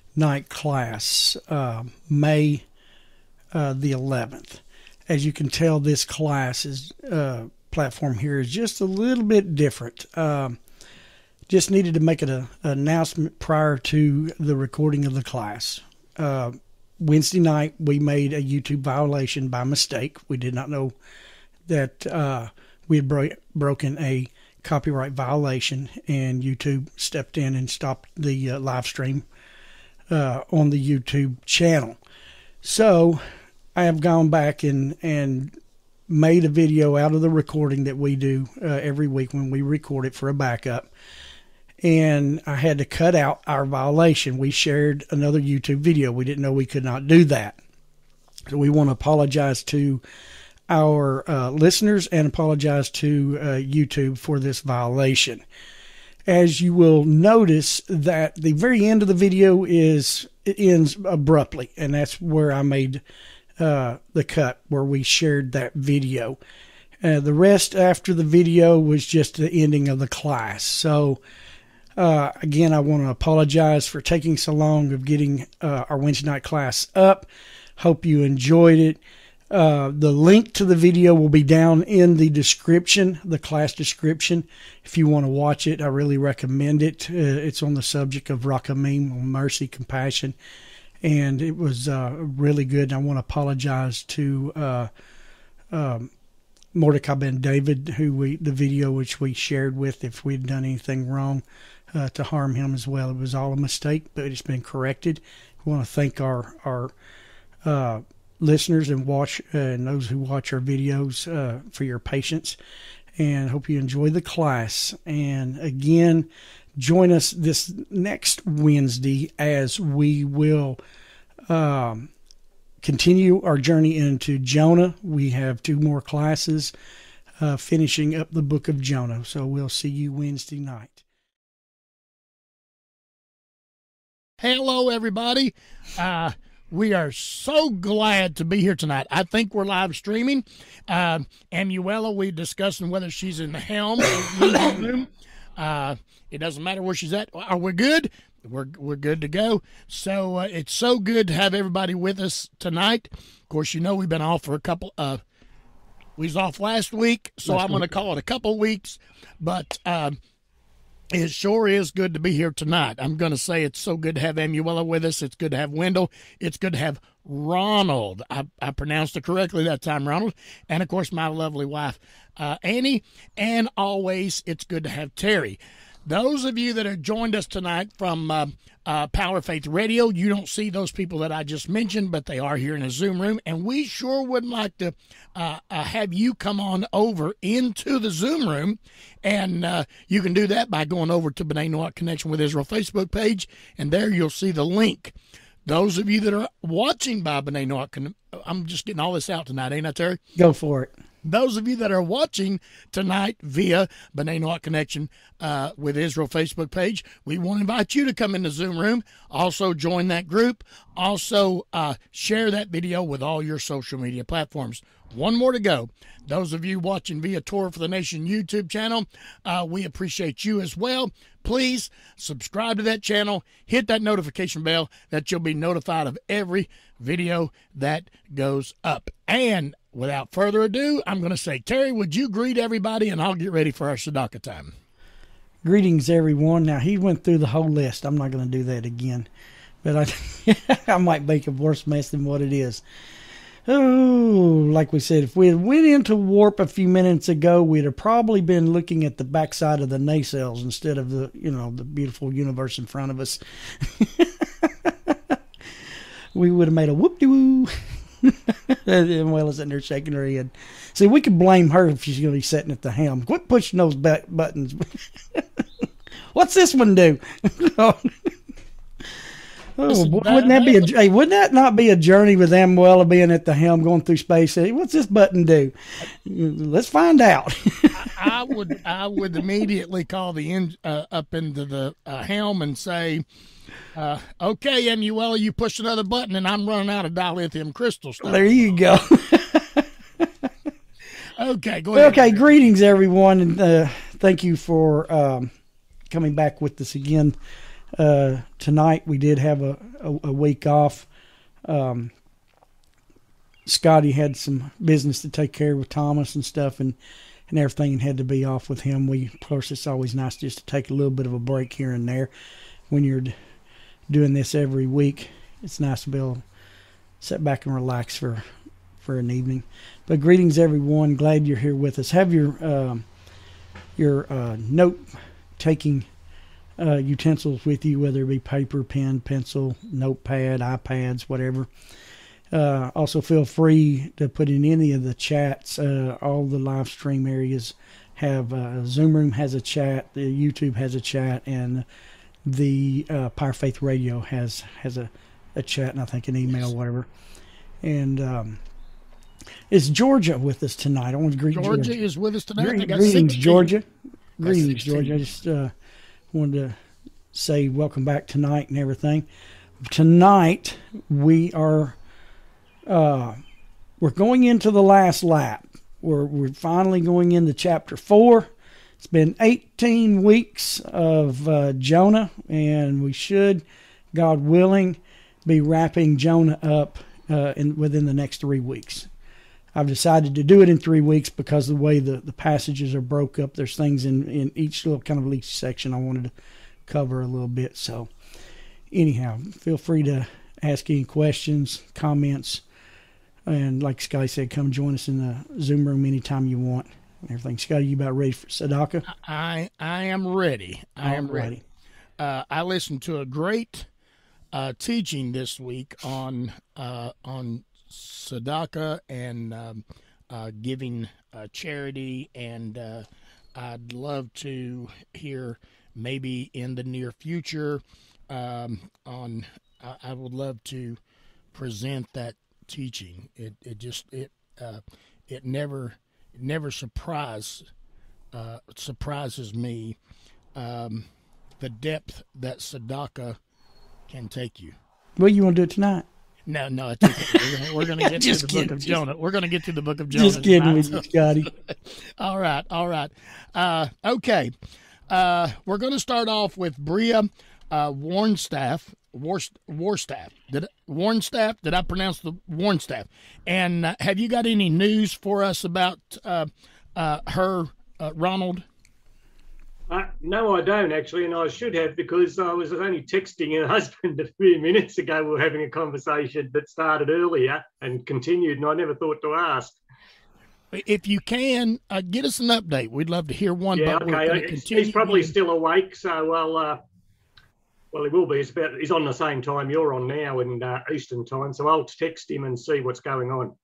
night class, uh, May uh, the 11th. As you can tell, this class is uh, platform here is just a little bit different. Um, just needed to make an, an, announcement prior to the recording of the class. Uh, Wednesday night, we made a YouTube violation by mistake. We did not know that uh, we had bro- broken a copyright violation, and YouTube stepped in and stopped the uh, live stream uh, on the YouTube channel. So I have gone back and and made a video out of the recording that we do uh, every week when we record it for a backup. And I had to cut out our violation. We shared another YouTube video. We didn't know we could not do that. So we want to apologize to our uh, listeners and apologize to uh, YouTube for this violation. As you will notice that the very end of the video is it ends abruptly, and that's where I made uh, the cut where we shared that video. Uh, the rest after the video was just the ending of the class. So. Uh, again, I want to apologize for taking so long of getting uh, our Wednesday night class up. Hope you enjoyed it. Uh, the link to the video will be down in the description, the class description. If you want to watch it, I really recommend it. Uh, it's on the subject of Rachamim, mercy, compassion, and it was uh, really good. I want to apologize to uh, um, Mordecai Ben David, who we the video which we shared with, if we'd done anything wrong uh, to harm him as well. It was all a mistake, but it's been corrected. We want to thank our our listeners and watch uh, and those who watch our videos uh, for your patience. And hope you enjoy the class. And again join us this next wednesday as we will um, continue our journey into jonah. We have two more classes uh, finishing up the book of jonah. So we'll see you wednesday night. Hello everybody. Uh, we are so glad to be here tonight. I think we're live streaming. Uh, Amuela, we discussing whether she's in the helm room. Uh, it doesn't matter where she's at. Are we good? We're we're good to go. So uh, it's so good to have everybody with us tonight. Of course, you know we've been off for a couple. Uh, we was off last week, so last I'm going to call it a couple weeks. But uh, it sure is good to be here tonight. I'm going to say it's so good to have Amuela with us. It's good to have Wendell. It's good to have Ronald. I, I pronounced it correctly that time, Ronald. And of course, my lovely wife, uh, Annie. And always, it's good to have Terry. Those of you that have joined us tonight from uh, uh, Power Faith Radio, you don't see those people that I just mentioned, but they are here in a Zoom room. And we sure would like to uh, uh have you come on over into the Zoom room. And uh, you can do that by going over to B'nai Noach Connection with Israel Facebook page. And there you'll see the link. Those of you that are watching by B'nai Noach, I'm just getting all this out tonight, ain't I, Terry? Go for it. Those of you that are watching tonight via B'nai Noach Connection uh, with Israel Facebook page, we want to invite you to come in the Zoom room. Also, join that group. Also, uh, share that video with all your social media platforms. One more to go. Those of you watching via Torah for the Nation YouTube channel, uh, we appreciate you as well. Please subscribe to that channel, hit that notification bell that you'll be notified of every video that goes up. And without further ado, I'm going to say, Terry, would you greet everybody and I'll get ready for our Sadaka time. Greetings, everyone. Now, he went through the whole list. I'm not going to do that again, but I, I might make a worse mess than what it is. Oh, like we said, if we had went into warp a few minutes ago, we'd have probably been looking at the backside of the nacelles instead of the, you know, the beautiful universe in front of us. we would have made a whoop and well sitting there shaking her head. See, we could blame her if she's going to be sitting at the helm. Quit pushing those buttons. What's this one do? oh, boy, wouldn't that be a hey, wouldn't that not be a journey with Amuela being at the helm going through space? Hey, what's this button do? Let's find out. I, I, would I would immediately call the in, uh, up into the uh, helm and say, uh, okay, Emuela, you push another button, and I'm running out of dilithium crystal stuff. There you go. okay, go ahead. Okay, greetings, everyone, and uh, thank you for um, coming back with us again uh, tonight. We did have a, a, a week off. Um, Scotty had some business to take care of with Thomas and stuff, and and everything, and had to be off with him. We, of course, it's always nice just to take a little bit of a break here and there when you're doing this every week. It's nice to be able to sit back and relax for for an evening. But greetings, everyone. Glad you're here with us. Have your um, your uh, note taking uh, utensils with you, whether it be paper, pen, pencil, notepad, iPads, whatever. Uh, also, feel free to put in any of the chats. Uh, all the live stream areas have uh, Zoom Room has a chat, the YouTube has a chat, and the uh, Power Faith Radio has has a, a chat, and I think an email, whatever. And um, is Georgia with us tonight? I want to greet Georgia, Georgia. is with us tonight. Greetings, Georgia. Greetings, 16. Georgia. I just uh, wanted to say welcome back tonight and everything. Tonight we are uh, we're going into the last lap. We're we're finally going into chapter four. It's been 18 weeks of uh, Jonah, and we should, God willing, be wrapping Jonah up uh, in within the next three weeks. I've decided to do it in three weeks because of the way the, the passages are broke up. There's things in, in each little kind of each section I wanted to cover a little bit. So, anyhow, feel free to ask any questions, comments, and like Sky said, come join us in the Zoom room anytime you want. and Everything. Scotty, you about ready for Sadaka? I I am ready. I am All ready. Uh, I listened to a great uh, teaching this week on uh, on tzedakah and um, uh, giving uh, charity, and uh, I'd love to hear maybe in the near future um, on. I, I would love to present that teaching. It it just it uh, it never it never surprise uh, surprises me um, the depth that Sadaka can take you. Well, you want to do it tonight? No, no. We're we're gonna get to the kidding, book of just- Jonah. We're gonna get to the book of Jonah. Just kidding tonight, with you, Scotty. all right, all right. Uh, okay, uh, we're going to start off with Bria uh, Warnstaff. War, Warstaff. Did Warnstaff? Did I pronounce the Warnstaff? And uh, have you got any news for us about uh, uh, her, uh, Ronald? Uh, no, I don't actually, and I should have because I was only texting a husband a few minutes ago. We were having a conversation that started earlier and continued, and I never thought to ask. If you can, uh, get us an update. We'd love to hear one. Yeah, but okay. He's, probably still awake, so I'll. Uh, well, he will be. He's about. He's on the same time you're on now in uh, Eastern time, so I'll text him and see what's going on.